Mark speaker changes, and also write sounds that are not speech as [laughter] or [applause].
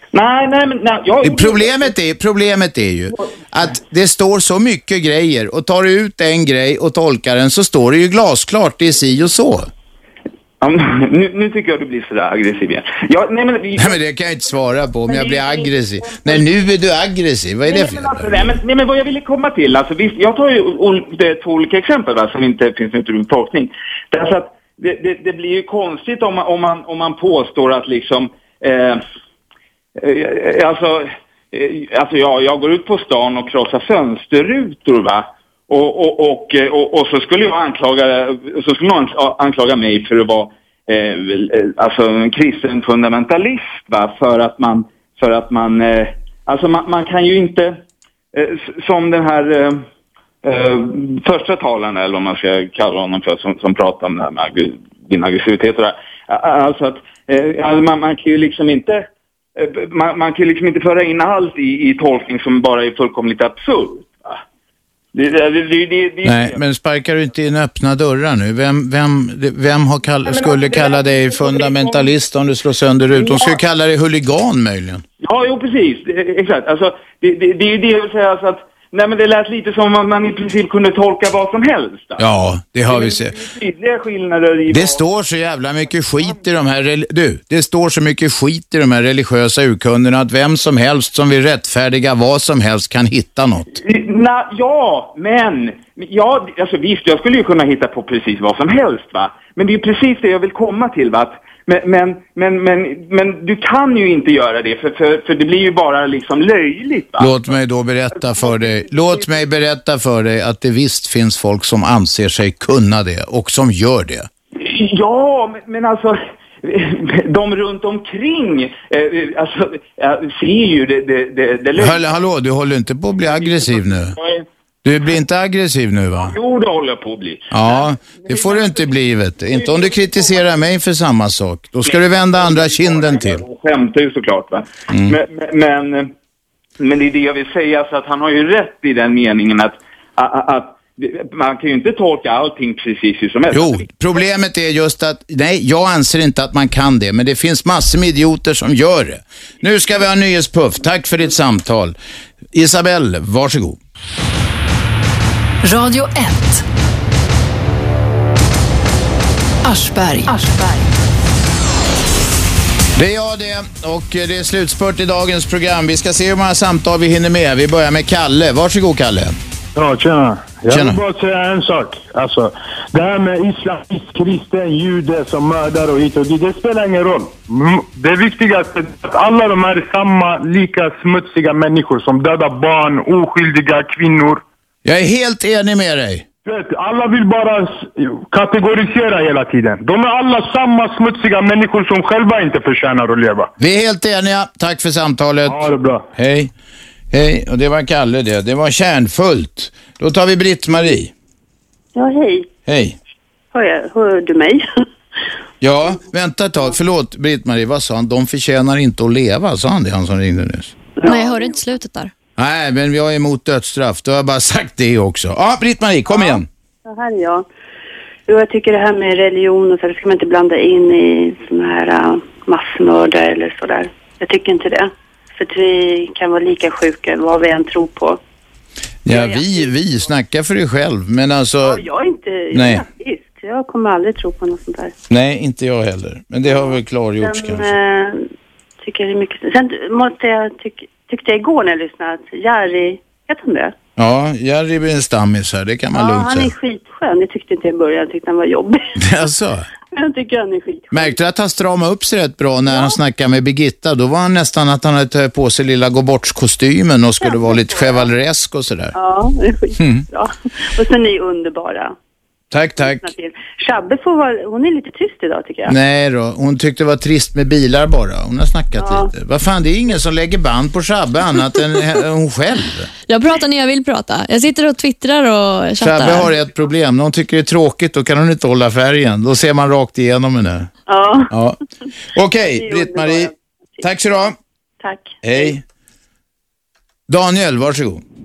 Speaker 1: Nej, nej, men nej, jag...
Speaker 2: Det Problemet är, problemet är ju att det står så mycket grejer och tar du ut en grej och tolkar den så står det ju glasklart, det är si och så.
Speaker 1: Ja, men nu, nu tycker jag du blir sådär aggressiv igen. Ja, nej, men, nej,
Speaker 2: men det kan jag inte svara på om jag blir aggressiv. Nej, nu är du aggressiv. Vad är det för
Speaker 1: men alltså, nej, men, nej, men vad jag ville komma till, alltså visst, jag tar ju ol- det är två olika exempel va, som inte finns utrymme för tolkning. Därför att det, det, det blir ju konstigt om man, om man, om man påstår att liksom, eh, eh, alltså, eh, alltså ja, jag går ut på stan och krossar fönsterrutor va. Och, och, och, eh, och, och så skulle jag anklaga, så skulle någon anklaga mig för att vara eh, eh, alltså en kristen fundamentalist va? för att man, för att man, eh, alltså man, man kan ju inte, eh, s- som den här eh, eh, första talaren eller vad man ska kalla honom för, som, som pratar om det här med agg- din aggressivitet och det här. A- a- Alltså att eh, alltså man, man kan ju liksom inte, eh, man, man kan ju liksom inte föra in allt i, i tolkning som bara är fullkomligt absurt. va? Det, det, det, det, det,
Speaker 2: Nej, men sparkar du inte in öppna dörrar nu? Vem, vem, vem har kall-
Speaker 1: alltså,
Speaker 2: skulle kalla dig fundamentalist om du slår sönder ut? De skulle kalla dig huligan möjligen.
Speaker 1: Ja, jo precis. Eh, Exakt. Alltså, det, det, det är ju det jag vill säga. Alltså att, nej, men det lät lite som att man i princip kunde tolka vad som helst.
Speaker 2: Ja, det har vi sett.
Speaker 1: Tydliga skillnader i...
Speaker 2: Det står så jävla mycket skit i de här, rel- du, det står så mycket skit i de här religiösa urkunderna att vem som helst som vill rättfärdiga vad som helst kan hitta något.
Speaker 1: Na, ja, men... Ja, alltså visst, jag skulle ju kunna hitta på precis vad som helst va. Men det är ju precis det jag vill komma till va. Att, men, men, men, men, men du kan ju inte göra det för, för, för det blir ju bara liksom löjligt va.
Speaker 2: Låt mig då berätta för dig, låt mig berätta för dig att det visst finns folk som anser sig kunna det och som gör det.
Speaker 1: Ja, men, men alltså [laughs] de runt omkring eh, eh, alltså, eh, ser ju det, det, det, det löjliga.
Speaker 2: Hallå, hallå, du håller inte på att bli aggressiv nu? Du blir inte aggressiv nu va?
Speaker 1: Jo, det håller jag på att bli.
Speaker 2: Ja, det får du inte bli vet du. Inte om du kritiserar mig för samma sak. Då ska du vända andra kinden till.
Speaker 1: Jag skämtar ju såklart. Va? Men, men, men, men det är det jag vill säga, så att han har ju rätt i den meningen att, att, att man kan ju inte tolka allting precis hur som helst.
Speaker 2: Jo, problemet är just att, nej, jag anser inte att man kan det, men det finns massor med idioter som gör det. Nu ska vi ha nyhetspuff. Tack för ditt samtal. Isabelle, varsågod.
Speaker 3: Radio 1. Aschberg.
Speaker 2: Det är jag det och det är slutspurt i dagens program. Vi ska se hur många samtal vi hinner med. Vi börjar med Kalle. Varsågod Kalle.
Speaker 4: Ja, tjena. Jag
Speaker 2: Tjena.
Speaker 4: vill bara säga en sak. Alltså, det här med islamist, kristen, jude som mördar och hit och dit, det spelar ingen roll. Mm, Det viktigaste är att alla de här är samma, lika smutsiga människor som dödar barn, oskyldiga kvinnor.
Speaker 2: Jag är helt enig med dig.
Speaker 4: Vet, alla vill bara s- kategorisera hela tiden. De är alla samma smutsiga människor som själva inte förtjänar att leva.
Speaker 2: Vi är helt eniga. Tack för samtalet. Ja,
Speaker 4: det är bra.
Speaker 2: Hej. Hej, och det var Kalle det. Det var kärnfullt. Då tar vi Britt-Marie.
Speaker 5: Ja, hej.
Speaker 2: Hej.
Speaker 5: Hör, jag, hör du mig?
Speaker 2: Ja, vänta ett tag. Förlåt Britt-Marie, vad sa han? De förtjänar inte att leva, sa han det, han som ringde nyss?
Speaker 6: Nej, jag hörde inte slutet där.
Speaker 2: Nej, men jag är emot dödsstraff. Då har jag bara [laughs] sagt det också. Ja, Britt-Marie, kom igen.
Speaker 5: Så här är jag. Jo, jag tycker det här med religion och så, det ska man inte blanda in i sådana här äh, massmördare eller sådär. Jag tycker inte det. För att vi kan vara lika sjuka vad vi än tror på.
Speaker 2: Ja, vi, vi, snacka för dig själv. Men alltså...
Speaker 5: Jag är inte jag är
Speaker 2: Nej.
Speaker 5: ateist. Jag kommer aldrig tro på något sånt där.
Speaker 2: Nej, inte jag heller. Men det har väl klargjorts
Speaker 5: Sen,
Speaker 2: kanske.
Speaker 5: eh, tycker jag det är mycket... Sen måste jag tyck, tyckte jag igår när jag lyssnade att Jari, heter han det?
Speaker 2: Ja, Jerry blir en stammis här, det kan
Speaker 5: Ja,
Speaker 2: man lugnt
Speaker 5: han är
Speaker 2: säga.
Speaker 5: skitskön. Det tyckte inte jag i början. Jag tyckte han var jobbig. [laughs]
Speaker 2: [laughs] Alltså,
Speaker 5: Men jag tycker han är skit.
Speaker 2: märkte du att han stramade upp sig rätt bra när han snackade med Birgitta? Då var han nästan att han hade tagit på sig lilla gå-bort-kostymen och skulle vara lite chevaleresk och sådär.
Speaker 5: Ja, det är skitbra.
Speaker 2: Mm.
Speaker 5: Och sen är ni underbara.
Speaker 2: Tack, tack.
Speaker 5: Lyssna till. Shabbe får vara, hon är lite tyst idag tycker jag.
Speaker 2: Nej då, hon tyckte det var trist med bilar bara. Hon har snackat
Speaker 5: Ja.
Speaker 2: lite. Vad fan, det är ingen som lägger band på Shabbe
Speaker 5: [laughs]
Speaker 2: annat än he- hon själv.
Speaker 6: Jag pratar när jag vill prata. Jag sitter och twittrar och chattar.
Speaker 2: Shabbe har ett problem. När hon tycker det är tråkigt, då kan hon inte hålla färgen. Då ser man rakt igenom henne.
Speaker 5: Ja,
Speaker 2: Ja. Okej, Britt-Marie. Tack så du ha.
Speaker 5: tack.
Speaker 2: Hej. Daniel, varsågod.